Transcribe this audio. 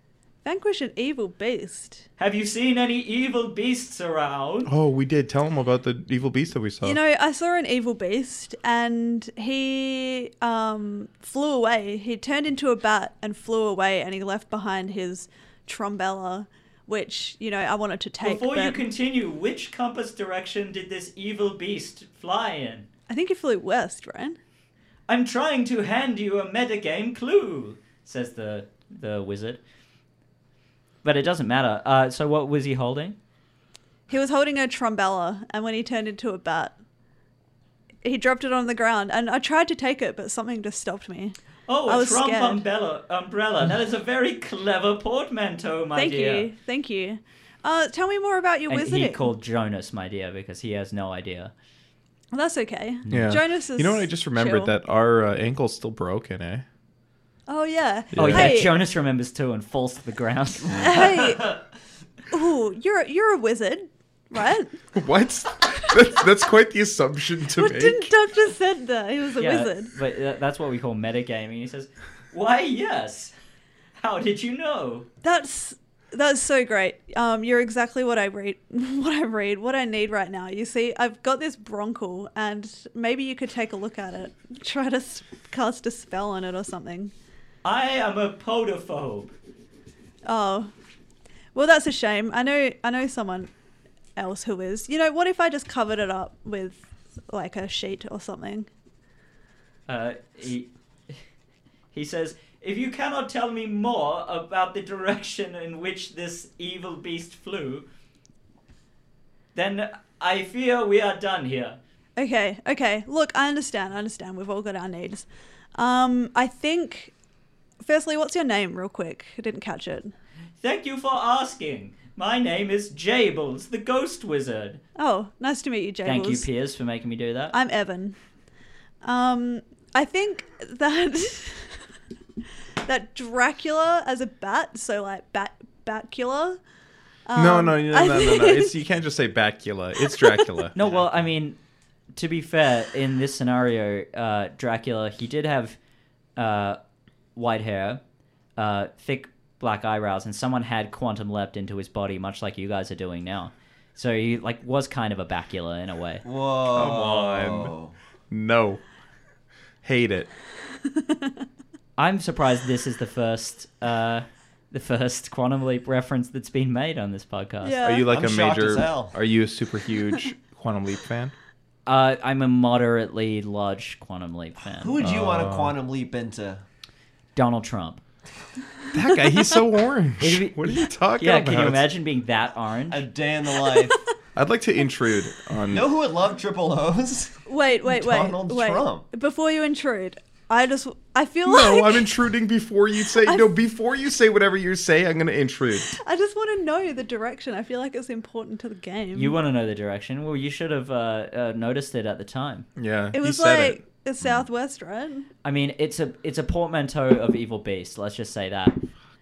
Vanquish an evil beast. Have you seen any evil beasts around? Oh, we did. Tell him about the evil beast that we saw. You know, I saw an evil beast and he um, flew away. He turned into a bat and flew away and he left behind his trombella, which, you know, I wanted to take. Before you but continue, which compass direction did this evil beast fly in? I think he flew west, right? I'm trying to hand you a metagame clue, says the the wizard. But it doesn't matter. Uh, so what was he holding? He was holding a trombella and when he turned into a bat, he dropped it on the ground and I tried to take it, but something just stopped me. Oh, I a was Trump scared. umbrella. Umbrella. That is a very clever portmanteau, my Thank dear. you. Thank you. Uh, tell me more about your And wizarding. he called Jonas, my dear, because he has no idea. That's okay. yeah. Jonas is You know what? I just remembered chill. that our uh, ankle's still broken, eh? Oh yeah. Oh yeah, Hey, Jonas remembers too and falls to the ground. hey, ooh, you're you're a wizard, right? What? that's, that's quite the assumption to What make. didn't Doug just said that he was a yeah, wizard? but tha- that's what we call metagaming. He says, "Why, yes. How did you know?" That's that's so great. Um, you're exactly what I read, what I read, what I need right now. You see, I've got this bronchal, and maybe you could take a look at it, try to s- cast a spell on it or something. I am a podophobe. Oh, well, that's a shame. I know, I know someone else who is. You know, what if I just covered it up with like a sheet or something? Uh, he, he says, If you cannot tell me more about the direction in which this evil beast flew, then I fear we are done here. Okay, okay. Look, I understand. I understand. We've all got our needs. Um, I think. Firstly, what's your name, real quick? I didn't catch it. Thank you for asking. My name is Jables, the ghost wizard. Oh, nice to meet you, James. Thank you, Piers, for making me do that. I'm Evan. Um, I think that that Dracula as a bat, so like bat Batcula. no, um, no, no, no, I no, no. think- It's, you can't just say Bacula. It's Dracula. No, well, I mean, to be fair, in this scenario, uh, Dracula he did have uh, white hair, uh, thick black eyebrows, and someone had quantum leapt into his body, much like you guys are doing now. So he like was kind of a bacula in a way. Whoa. on. No. Hate it. I'm surprised this is the first uh, the first quantum leap reference that's been made on this podcast. Yeah. Are you like I'm a shocked major? as hell. Are you a super huge Quantum Leap fan? Uh, I'm a moderately large quantum leap fan. Who would you want Uh, to quantum leap into? Donald Trump. That guy, he's so orange. It'd be- what are you talking Yeah, about? can you imagine being that orange? A day in the life. I'd like to intrude on. you know who would love triple O's? Wait, wait, wait. Donald wait. Trump. Before you intrude, I just I feel No, like I'm intruding before you say no. Before you say whatever you say, I'm gonna intrude. I just want to know the direction. I feel like it's important to the game. You want to know the direction? Well, you should have uh, uh, noticed it at the time. Yeah, It he was said like it. the southwest, right? I mean, it's a it's a portmanteau of evil beast. Let's just say that.